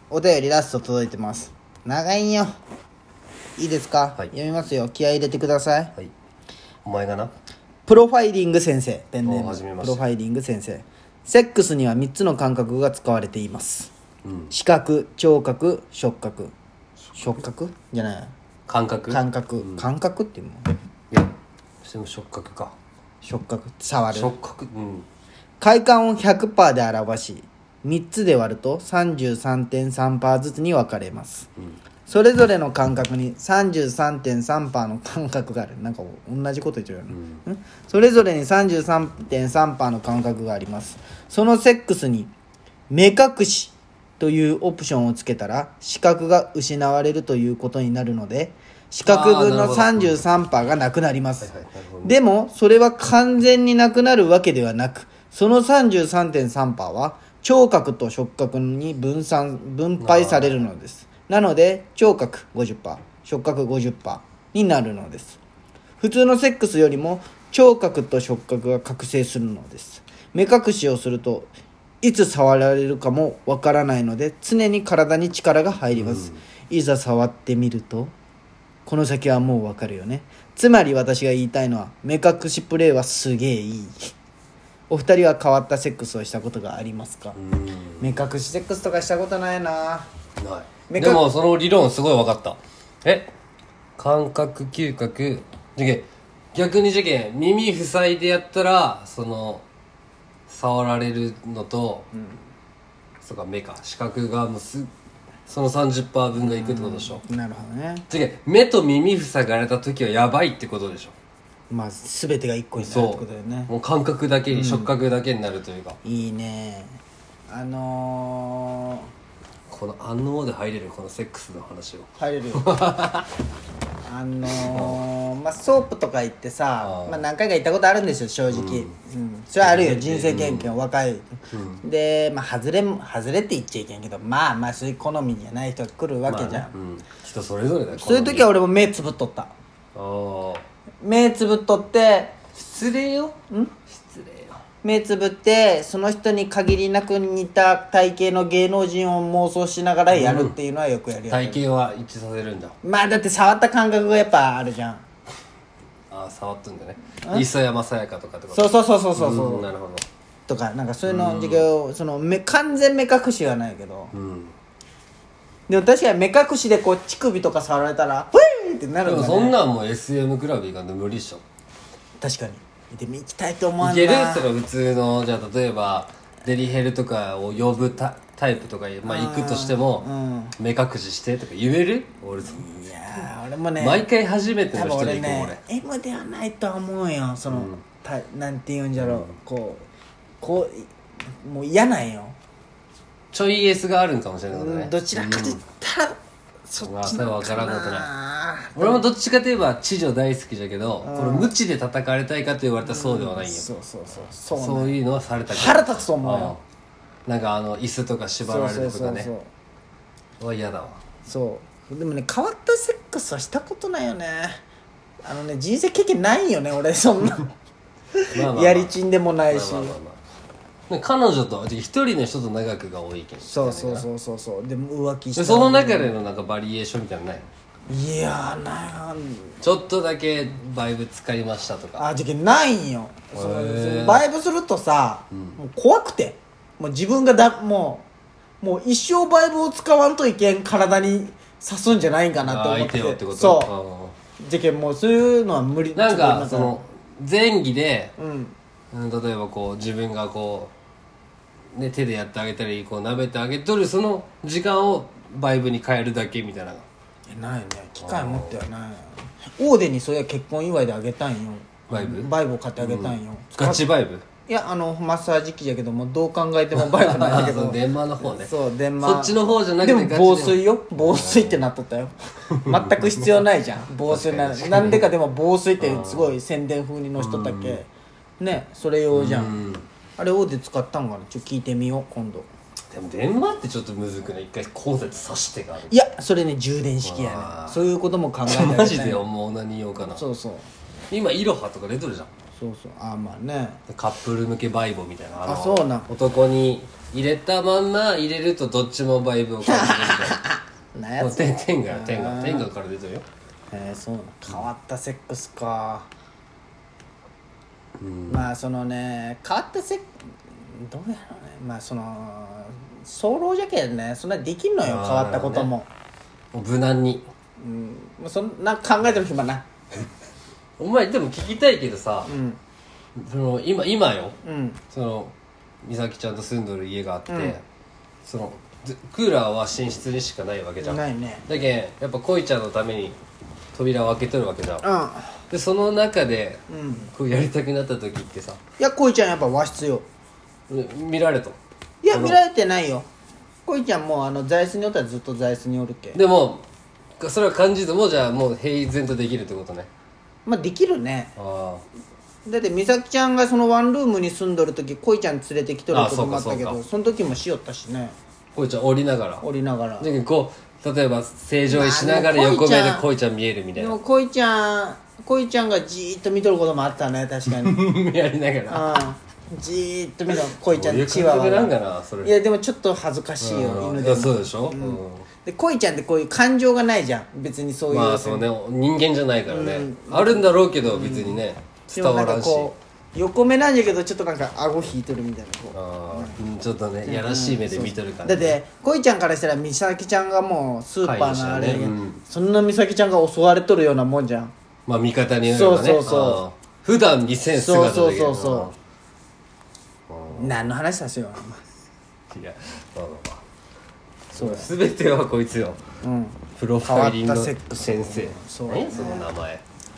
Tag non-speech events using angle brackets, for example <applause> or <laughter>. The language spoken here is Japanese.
お便りラスト届いてます長いんよいいですか、はい読みますよ気合い入れてくださいはいお前がなプロファイリング先生ペンネーお初めムまプしてロファイリング先生セックスには3つの感覚が使われています、うん視覚聴覚触覚触覚じゃない感覚感覚、感覚っていうのいやそれも触覚か触覚触る触覚うん快感を100%で表し3つで割ると33.3%ずつに分かれます、それぞれの感覚に33.3%の感覚があるなんか同じこと言ってるよね、んそれぞれに33.3%の感覚がありますそのセックスに目隠しというオプションをつけたら視覚が失われるということになるので視覚分あーなるのほど33%がなくなります、はいなるほどでもそれは完全になくなるわけではなくその33.3%は聴覚と触覚に分散分配されるのですなので聴覚50%触覚50%になるのです普通のセックスよりも聴覚と触覚が覚醒するのです目隠しをするといつ触られるかもわからないので常に体に力が入ります、いざ触ってみるとこの先はもうわかるよねつまり私が言いたいのは目隠しプレイはすげえいいお二人は変わったセックスをしたことがありますか、うん目隠しセックスとかしたことないなない目でかもその理論すごい分かったえ感覚嗅覚じゃけ逆にじゃけ耳塞いでやったらその触られるのと、そうか目か視覚がもうすその30%分がいくってことでしょ、なるほどねじゃけ目と耳塞がれた時はやばいってことでしょまあ全てが一個になるってことだよねもう感覚だけに、触覚だけになるというかいいねあのこの安納で入れるこのセックスの話をー、入 <laughs> れるよあのー、まあソープとか行ってさあーまあ、何回か行ったことあるんですよ正直、うんそれはあるよ人生経験、若い、でまあ外れも外れって言っちゃいけんけどまあまあそういう好みじゃない人が来るわけじゃん、うん、人それぞれだよそういう時は俺も目つぶっとったああ目つぶっとって失礼よん失礼よ目つぶってその人に限りなく似た体型の芸能人を妄想しながらやるっていうのはよくやるよ、体型は一致させるんだまあだって触った感覚がやっぱあるじゃんああ触っとんだね磯山さやかとかってことそうそうそうそうそうそううんなるほどとかなんかそういうの授業その目完全目隠しはないけどうんでも確かに目隠しでこう乳首とか触られたら「ウェイ!」ってなでるんもだそんねなんもう SM クラブ行かんで無理っしょ確かにでも行きたいと思わいんなけるその普通のじゃあ例えばデリヘルとかを呼ぶタタイプとか、まあ、行くとしても、目隠ししてとか言える俺そのいやー俺もね毎回初めての多分俺人で行くもん俺ね M ではないとは思うよその、たなんて言うんじゃろう、こうこうもう嫌なんよ、ちょい S があるんかもしれないからねどちらかと言ったら、そまあそれは分からんことないあ俺もどっちかといえば知女大好きだけど、これ無知で叩かれたいかと言われたらそうではないーよ、そうそうそうそうなのそういうのはされたくない腹立つと思うようんなんかあの椅子とか縛そらうれそうるとそかうねそうは <laughs> 嫌だわそうでもね変わったセックスはしたことないよねあのね人生経験ないよね俺そんなまあまあまあやりちんでもないし、まあまあまあまあね彼女と一人の人と長くが多いけどそうそうそうそうそうでも浮気したでその中でのなんかバリエーションみたいなのないいやーなんちょっとだけバイブ使いましたとかあじゃけないんよそのそのバイブするとさ、もう怖くてもう自分がだもうもう一生バイブを使わんといけん体に刺すんじゃないんかなと思相って手をってことそうんじゃけもうそういうのは無理うんなんちょっかとその前儀でうんうん例えばこう自分がこう、ね、手でやってあげたりこう舐めてあげとるその時間をバイブに変えるだけみたいなえないね機械持ってはないオーデにそういや結婚祝いであげたんよバイブバイブを買ってあげたんよ、ガチバイブいやあのマッサージ機じゃけどもうどう考えてもバイブなんだけ <laughs> あーそどの電話の方ねそう電話そっちの方じゃなくでてもガチで防水よ防水ってなっとったよ全く必要ないじゃん防水ななんでかでも防水ってすごい宣伝風にのしとったっけねそれ用じゃんあれオーデ使ったんかなちょっと聞いてみよう今度でも電話ってちょっとむずくない一回コンセント挿してがあるいやそれね充電式やあねそういうことも考えてあげたい <laughs> マジでもう何言おうかなそうそう今イロハとか出とるじゃんそうそうあーまあねカップル向けバイボみたいなのあそうなん男に入れたまんま入れるとどっちもバイブを感じるみたいななん <laughs> やもうつ天天が天が天がから出てるよえー、そうな変わったセックスか、まあそのね変わったセックどうやろうねまあその早漏じゃけんねそんなできんのよ変あーわったことも、もう無難にもうそんな考えてる暇ないお前でも聞きたいけどさうんその今今ようんその美咲ちゃんと住んどる家があって、うんそのずクーラーは寝室にしかないわけじゃんだないねけんやっぱ恋ちゃんのために扉を開けとるわけじゃんうでその中でんうんこうやりたくなった時ってさいやこいちゃんやっぱ和室よ見られといやあの見られてないよこいちゃんもうあの座椅子におったらずっと座椅子におるけでもそれは感じずもうじゃあもう平然とできるってことねまあできるねあだって美咲ちゃんがそのワンルームに住んどる時こいちゃん連れてきとるあ時もあったけそうかそうどかその時もしよったしねあ恋ちゃん降りながらおりながらでこう例えば正常位しながらまあでも横目で恋恋ちゃん見えるみたでいもなこいちゃんこいちゃんがじーっと見とることもあったね確 <laughs> かにうんやりながらじーっと見とるこいちゃんどういのうチワワ感覚なんがかなそれいやでもちょっと恥ずかしいようん犬いでやもそうでしょ、うんで恋ちゃんってこういう感情がないじゃん別にそういう、まあそうね人間じゃないからね、あるんだろうけど別にね、で伝もなわんからんしこう横目なんじゃけどちょっとなんか顎引いとるみたいなこうあーうんちょっとねやらしい目で見とるから、だねって恋ちゃんからしたら美咲ちゃんがもうスーパーのあれやけん飼い主だねうんそんな美咲ちゃんが襲われとるようなもんじゃんまあ味方によればねそうそうそうあー普段見せん姿だけどそうそうそうそう何の話させようお前うんいやまあまあまそうあ全てはこいつようんプロファイリング変わのったセックス先生そう何やその名前